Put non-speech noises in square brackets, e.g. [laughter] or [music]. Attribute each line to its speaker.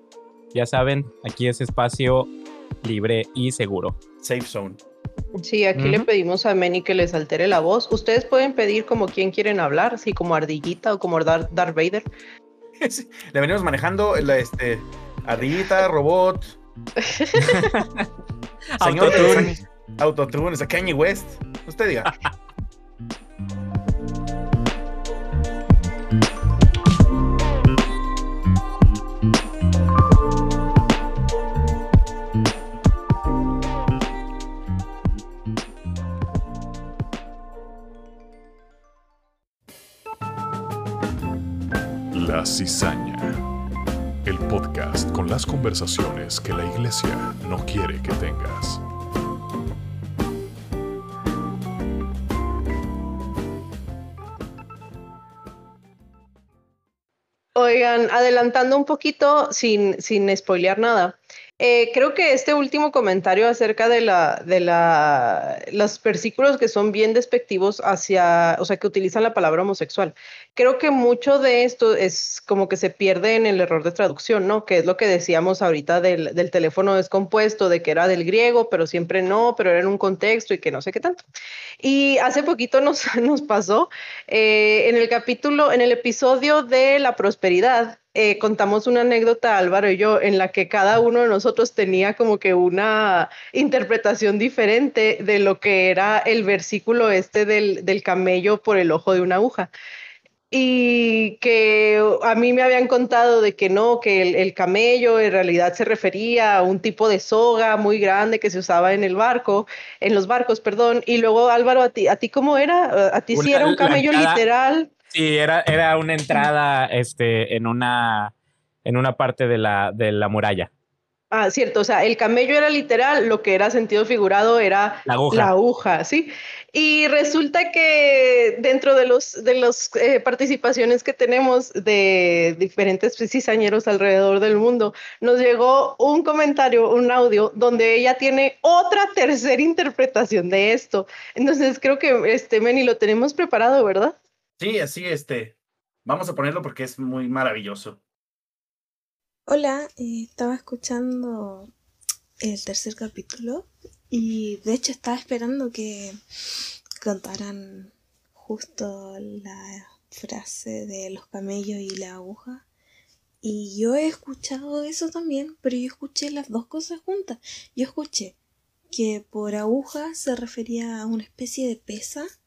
Speaker 1: ya saben, aquí es espacio libre y seguro.
Speaker 2: Safe Zone.
Speaker 3: Sí, aquí le pedimos a Meni que les altere la voz. Ustedes pueden pedir como quien quieren hablar, así como Ardillita o como Dar- Darth Vader. [laughs]
Speaker 2: Sí, Le venimos manejando la este, ardillita, robot, [laughs] señor
Speaker 1: Autotune.
Speaker 2: de- Autotune, o sea, Kanye West. Usted diga. [laughs]
Speaker 4: La Cizaña. El podcast con las conversaciones que la iglesia no quiere que tengas.
Speaker 3: Oigan, adelantando un poquito sin, sin spoilear nada. Eh, creo que este último comentario acerca de, la, de la, los versículos que son bien despectivos hacia, o sea, que utilizan la palabra homosexual, creo que mucho de esto es como que se pierde en el error de traducción, ¿no? Que es lo que decíamos ahorita del, del teléfono descompuesto, de que era del griego, pero siempre no, pero era en un contexto y que no sé qué tanto. Y hace poquito nos, [laughs] nos pasó eh, en el capítulo, en el episodio de la prosperidad, eh, contamos una anécdota, Álvaro y yo, en la que cada uno de nosotros tenía como que una interpretación diferente de lo que era el versículo este del, del camello por el ojo de una aguja. Y que a mí me habían contado de que no, que el, el, camello en realidad se refería a un tipo de soga muy grande que se usaba en el barco, en los barcos, perdón. Y luego Álvaro, ¿a ti, a ti cómo era? ¿A ti sí era un camello literal?
Speaker 1: Sí, era, era una entrada este, en, una, en una parte de la, de la muralla.
Speaker 3: Ah, cierto, o sea, el camello era literal, lo que era sentido figurado era
Speaker 1: la aguja,
Speaker 3: la aguja ¿sí? Y resulta que dentro de los de las eh, participaciones que tenemos de diferentes cizañeros alrededor del mundo, nos llegó un comentario, un audio, donde ella tiene otra tercera [laughs] interpretación de esto. Entonces creo que este Meni lo tenemos preparado, ¿verdad?
Speaker 2: Sí, así, este, vamos a ponerlo porque es muy maravilloso.
Speaker 5: Hola, eh, estaba escuchando el tercer capítulo y de hecho estaba esperando que contaran justo la frase de los camellos y la aguja. Y yo he escuchado eso también, pero yo escuché las dos cosas juntas. Yo escuché que por aguja se refería a una especie de pesa